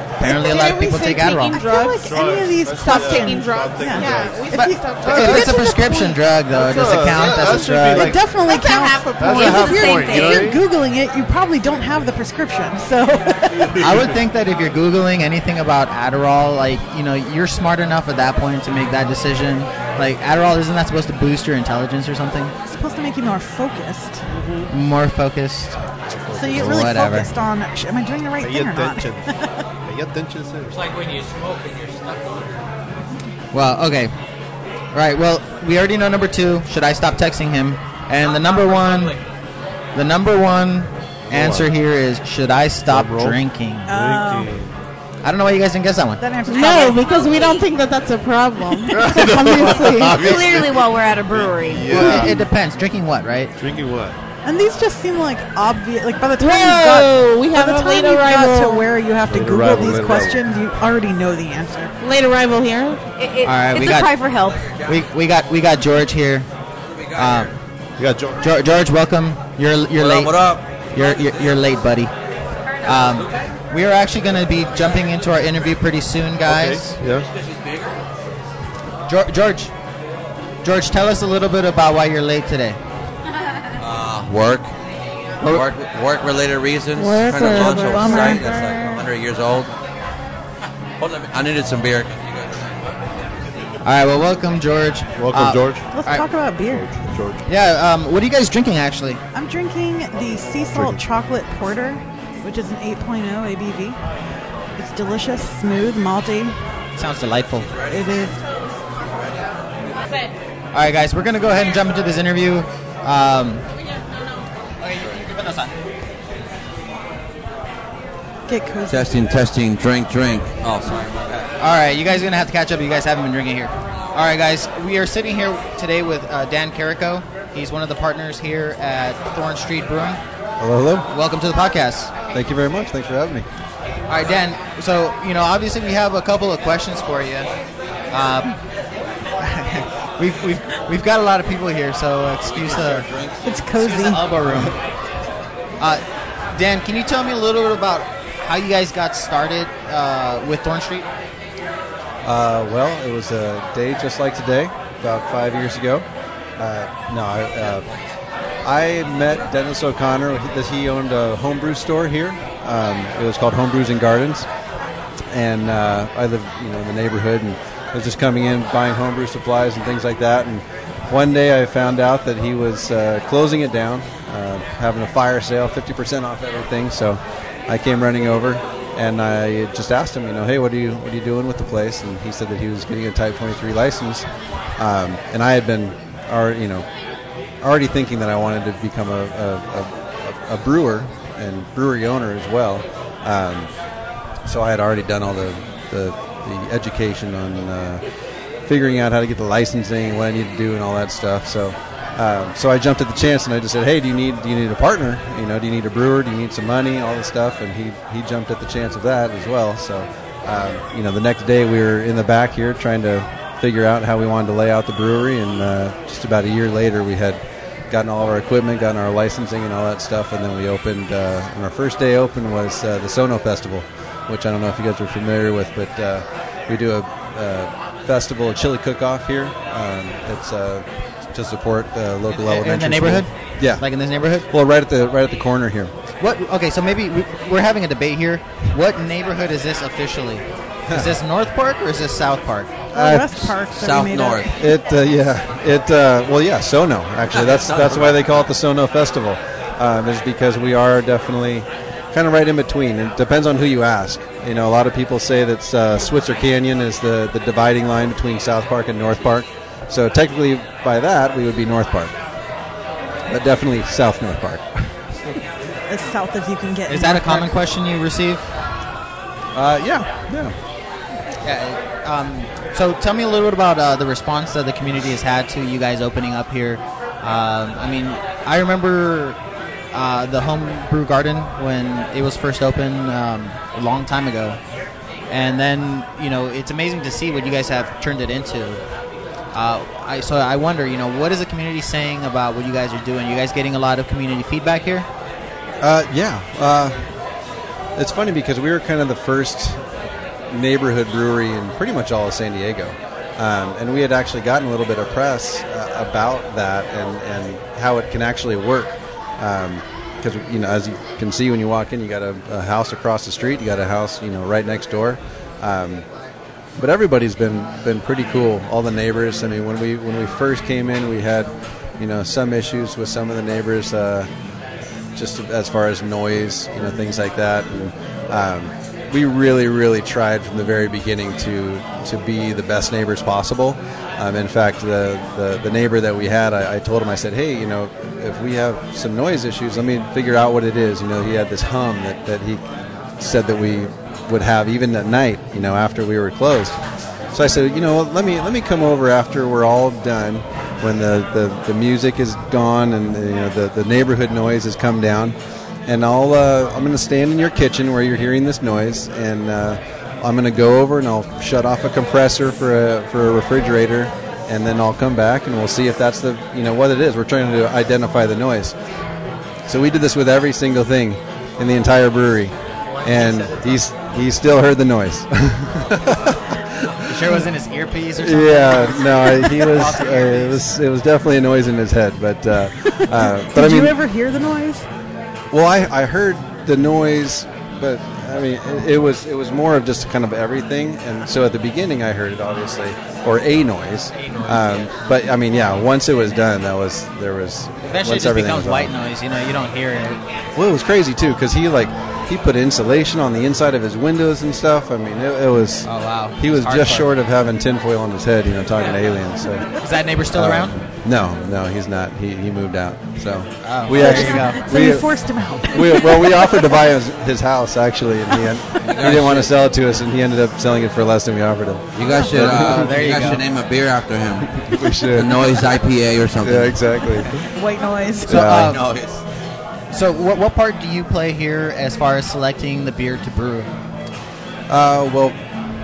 Apparently, a lot of Didn't we people say take Adderall. taking I feel like drugs? any of these Drugs. Stop Yeah. taking questions- drugs. Stop uh, taking Yeah, drugs. we But said stop taking if it's a drugs. prescription drug, though, That's does it a- count that- that as a should be drug? like- Definitely That's a counts. half a point. That's a It's half the same point. You thing. know If what I you're mean? Googling it, you probably don't have the prescription. So I would think that if you're googling anything about Adderall, like you know, you're smart enough at that point to make that decision. Like Adderall, isn't that supposed to boost your intelligence or something? it's supposed to make you more focused. More focused. So you get really Whatever. focused on, "Sh- am I doing the right Pay thing or not? attention. Pay attention, sir. It's like when you smoke and you're stuck on it. Well, okay. Right. Well, we already know number two. Should I stop texting him? And the number one, the number one answer here is: Should I stop Drum roll. drinking? Drinking. I don't know why you guys didn't guess that one. That answers No, because we don't think that that's a problem. Obviously. Clearly, while we're at a brewery. Well, Yeah. it, it depends. Drinking what, right? Drinking what? And these just seem like obvious. Like by the time you Whoa, got, we by have the a time late you got arrival. to where you have to Late Google arrival, these late arrival. questions, you already know the answer. Late arrival here. It, it, All right, it's we a got- cry for help. We, we got we got George here. Um, You got George. George, George, welcome. You're you're uh, late. What up? You're, you're you're late, buddy. Um, we are actually going to be jumping into our interview pretty soon, guys. Okay. Yeah. Geor- George, George, tell us a little bit about why you're late today. Uh, work. Work, work related reasons. Work Trying to or launch a bummer. site that's like 100 years old. Hold on, a minute. I needed some beer. All right, well, welcome, George. Welcome, Uh, George. Let's I- talk about beer. George. Yeah, um, what are you guys drinking actually? I'm drinking the sea salt chocolate porter, which is an 8.0 ABV. It's delicious, smooth, malty. Sounds delightful. All It is. right, guys, we're going to go ahead and jump into this interview. Um, Get cozy. Testing, testing, drink, drink. Oh, sorry. All right, you guys are gonna have to catch up. You guys haven't been drinking here. All right, guys, we are sitting here today with uh, Dan Carico. He's one of the partners here at Thorn Street Brewing. Hello, hello. Welcome to the podcast. Thank you very much. Thanks for having me. All right, Dan. So you know, obviously, we have a couple of questions for you. Um, we've, we've we've got a lot of people here, so excuse the It's excuse the cozy. elbow room. Uh, Dan, can you tell me a little bit about how you guys got started uh, with Thorn Street? Uh, well, it was a day just like today, about five years ago. Uh, no, I, uh, I met Dennis O'Connor. He, that he owned a homebrew store here. Um, it was called Homebrews and Gardens, and uh, I lived, you know, in the neighborhood, and I was just coming in buying homebrew supplies and things like that. And one day, I found out that he was uh, closing it down, uh, having a fire sale, fifty percent off everything. So I came running over, and I just asked him, you know, hey, what are you what are you doing with the place? And he said that he was getting a Type Twenty Three license, um, and I had been, or you know, already thinking that I wanted to become a, a, a, a brewer and brewery owner as well. Um, so I had already done all the, the, the education on uh, figuring out how to get the licensing and what I need to do and all that stuff. So um, so I jumped at the chance and I just said, hey, do you need do you need a partner? You know, do you need a brewer? Do you need some money? All this stuff. And he, he jumped at the chance of that as well. So um, you know, the next day we were in the back here trying to figure out how we wanted to lay out the brewery, and uh, just about a year later we had gotten all of our equipment, gotten our licensing and all that stuff, and then we opened. Uh, and our first day open was uh, the Sono Festival, which I don't know if you guys are familiar with, but uh, we do a, uh festival, a chili cook-off here. Um, it's uh, to support uh, local In- in the elementary school. neighborhood? Yeah, Like in this neighborhood? well, right at the right at the corner here. What? Okay, so maybe we, we're having a debate here. What neighborhood is this officially? Is this North Park or is this South Park? Oh, West Park. that we South made up. North. It uh, yeah. It uh, well yeah. Sono actually. That's that's why they call it the Sono Festival. Um, is because we are definitely kind of right in between. It depends on who you ask. You know, a lot of people say that uh, Switzer Canyon is the the dividing line between South Park and North Park. So technically, by that we would be North Park, but definitely South North Park. As south as you can get. Is in that a North common Park. question you receive? Uh, yeah, yeah. Yeah. Um, so tell me a little bit about uh, the response that the community has had to you guys opening up here. Um, I mean, I remember uh, the homebrew garden when it was first opened um, a long time ago, and then you know it's amazing to see what you guys have turned it into. Uh, I, so I wonder, you know, what is the community saying about what you guys are doing? You guys getting a lot of community feedback here? Uh, yeah. Uh, it's funny because we were kind of the first neighborhood brewery in pretty much all of San Diego. Um, and we had actually gotten a little bit of press uh, about that and, and how it can actually work. Because, you know, as you can see when you walk in, you got a, a house across the street, you got a house, you know, right next door. Um, but everybody's been been pretty cool. All the neighbors. I mean, when we when we first came in, we had you know some issues with some of the neighbors, uh, just as far as noise, you know, things like that. And um, we really, really tried from the very beginning to to be the best neighbors possible. Um, in fact, the, the the neighbor that we had, I, I told him, I said, hey, you know, if we have some noise issues, let me figure out what it is. You know, he had this hum that, that he said that we would have even at night, you know, after we were closed. So I said, you know, let me let me come over after we're all done, when the, the, the music is gone and the, you know the, the neighborhood noise has come down, and I'll uh, I'm going to stand in your kitchen where you're hearing this noise, and uh, I'm going to go over and I'll shut off a compressor for a for a refrigerator, and then I'll come back and we'll see if that's the you know what it is. We're trying to identify the noise. So we did this with every single thing in the entire brewery, and he's he still heard the noise. You sure it was in his earpiece or something? yeah, no, I- he was. Uh, it was it was definitely a noise in his head, but uh, uh, but Did I mean, you ever hear the noise? well, I, I heard the noise, but I mean, it, it was it was more of just kind of everything. And so at the beginning, I heard it obviously, or a noise. um, But I mean, yeah, once it was done, that was there was Eventually, it once just everything was becomes on. white noise. You know, you don't hear it. Well, it was crazy too because he like he put insulation on the inside of his windows and stuff. I mean, it, it was. Oh, wow. He was Hardcore. just short of having tinfoil on his head, you know, talking to aliens. So Is that neighbor still Um, around? No, no, he's not. He, he moved out. So Oh, we there actually you So we- you forced him out. we, well, we offered to buy his, his house actually, and he, en- he didn't want to sell it to us, and he ended up selling it for less than we offered him. You guys should. Uh, There you you guys go. should name a beer after him. We the should. Noise IPA or something. Yeah, exactly. White noise. So, Yeah. uh, Noise. so what, what part do you play here as far as selecting the beer to brew? Uh, well,